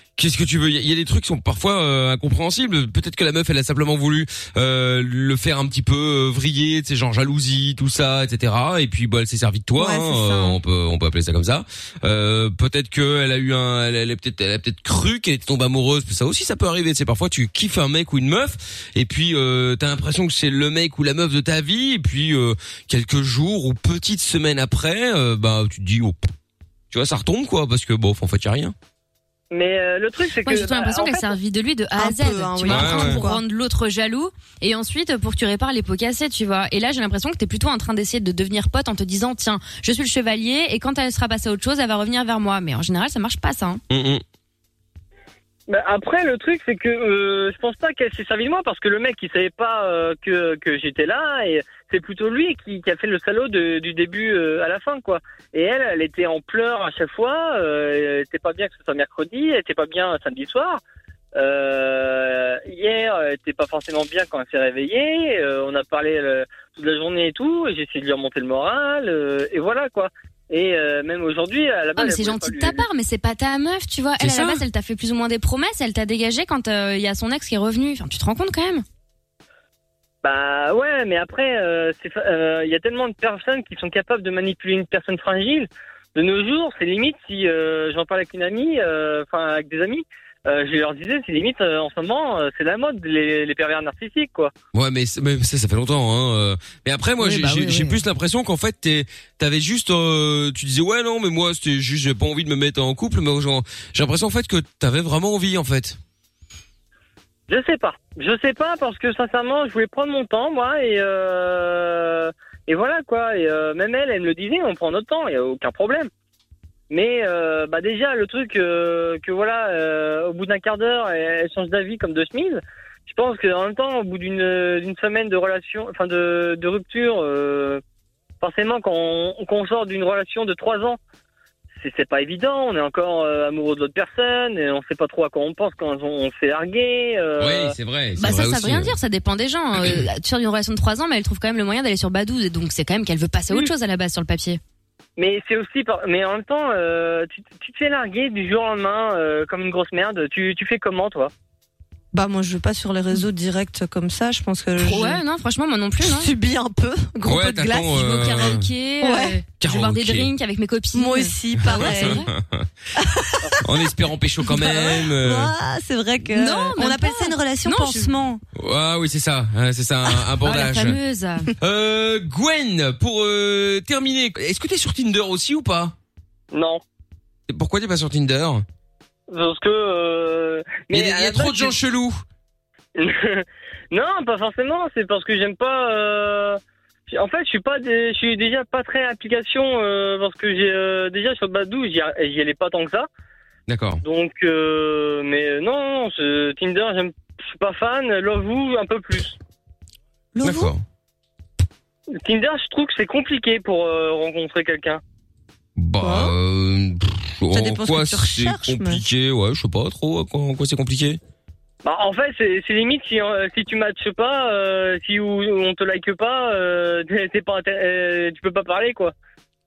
qu'est-ce que tu veux Il y, a- il y a des trucs qui sont parfois euh, incompréhensibles. Peut-être que la meuf, elle a simplement voulu euh, le faire un petit peu euh, vriller, tu sais, genre jalousie, tout ça, etc. Et puis, bah, elle s'est servie de toi. Ouais, hein, c'est ça. euh, on peut, on peut appeler ça comme ça. Euh, peut-être que elle a eu un, elle, elle a peut-être, elle a peut-être cru qu'elle était tombée amoureuse. Ça aussi, ça peut arriver. C'est parfois, tu kiffes un mec ou une meuf, et puis euh, t'as l'impression que c'est le mec ou la meuf de ta vie. Et puis, euh, quelques jours ou petites semaines après, euh, bah, tu te dis, oh, tu vois, ça retombe quoi, parce que bon, en fait, y a rien. Mais euh, le truc, c'est que. Moi j'ai surtout bah, l'impression en qu'elle fait, s'est servie de lui de A à Un Z. peu, hein, tu oui. vois, Ouais, en train ouais. pour rendre l'autre jaloux et ensuite pour que tu répares les pots cassés, tu vois. Et là j'ai l'impression que t'es plutôt en train d'essayer de devenir pote en te disant tiens je suis le chevalier et quand elle sera passée à autre chose elle va revenir vers moi. Mais en général ça marche pas ça. hein. Mm, mm. Bah, après, le truc, c'est que euh, je pense pas qu'elle s'est servie de moi parce que le mec, il savait pas euh, que, que j'étais là et c'est plutôt lui qui, qui a fait le salaud de- du début euh, à la fin, quoi. Et elle, elle était en pleurs à chaque fois. Euh, elle était pas bien que ce soit mercredi, elle était pas bien samedi soir. Euh, hier, elle était pas forcément bien quand elle s'est réveillée. Euh, on a parlé euh, toute la journée et tout. et J'ai essayé de lui remonter le moral euh, et voilà, quoi. Et euh, même aujourd'hui, à la base, Ah mais elle c'est voulait gentil pas de lui- ta part mais c'est pas ta meuf tu vois. Elle C'est à la ça. base elle t'a fait plus ou moins des promesses, elle t'a dégagé quand euh, il y a son ex qui est revenu. Enfin tu te rends compte quand même. Bah ouais, mais après, euh, c'est fa- euh, il y a tellement de personnes qui sont capables de manipuler une personne fragile. De nos jours, c'est limite si euh, j'en parle avec une amie, euh, enfin avec des amis, euh, je leur disais, c'est limite euh, en ce moment, euh, c'est la mode les, les pervers narcissiques, quoi. Ouais, mais, c'est- mais ça, ça fait longtemps. Hein. euh. Mais après, moi, Oui, j'ai bah j'ai- oui, j'ai oui. plus l'impression qu'en fait, t'es- t'avais juste, euh, tu disais ouais non, mais moi, c'était juste, j'ai pas envie de me mettre en couple, mais genre, j'ai l'impression en fait que t'avais vraiment envie en fait. Je sais pas, je sais pas parce que sincèrement, je voulais prendre mon temps, moi, et euh, et voilà quoi. Et euh, même elle, elle me le disait, on prend notre temps, il y a aucun problème. Mais euh, bah déjà le truc euh, que voilà, euh, au bout d'un quart d'heure, elle, elle change d'avis comme de chemise. Je pense que en même temps, au bout d'une d'une semaine de relation, enfin de, de rupture, euh, forcément quand on, quand on sort d'une relation de trois ans, c'est c'est pas évident. On est encore euh, amoureux de l'autre personne, et on sait pas trop à quoi on pense quand on, on se fait larguer. euh, c'est vrai. hein. euh. Bah ça ça veut rien dire ça dépend des gens. Euh, sur une relation de trois ans mais elle trouve quand même le moyen d'aller sur Badou donc c'est quand même qu'elle veut passer à autre Mm. chose à la base sur le papier. Mais c'est aussi, par... mais en même temps, euh, tu, tu te fais larguer du jour au lendemain euh, comme une grosse merde. Tu, tu fais comment toi Bah moi, je veux pas sur les réseaux directs comme ça. Je pense que je, Mm. Ouais Ah, non franchement moi non plus je non. subis un peu. Gros Ouais, pot de glace. t'attends, Je vais au euh, karaoké, Ouais. euh, je vais boire des Karaoké. drinks avec mes copines. Moi aussi, Ah ouais, c'est vrai. pareil. Bah en espérant pécho quand même. euh. Ah, c'est vrai que Non, on même appelle pas. ça une relation Non, je- pansement. Ah oui, c'est ça, hein, c'est ça, un, un Oh, la bandage. fameuse. euh, Gwen, pour euh, terminer, est-ce que t'es sur Tinder aussi ou pas Non, Pourquoi t'es pas sur Tinder parce que. euh, Il y a des- à il y la a trop base, de gens chelous. c'est- non, pas forcément. C'est parce que j'aime pas. euh, En fait, je suis pas, des- je suis déjà pas très application euh, parce que j'ai euh, déjà sur Badou, j'y a- j'y allais pas tant que ça. D'accord. euh, Donc, euh, mais non, non, ce Tinder, j'aime. Je suis pas- pas fan, Lovoo un peu plus. D'accord. Tinder, je trouve que c'est compliqué pour euh, rencontrer quelqu'un. Bah, euh, pff, Ça en dépend ce quoi que tu c'est recherches, mais- compliqué Ouais, je sais pas trop à quoi- en quoi c'est compliqué. Bah, en fait, c'est c'est limite si, euh, si tu matches pas, euh, si ou- on te like pas, euh, t'es- t'es pas intér- euh, tu peux pas parler quoi.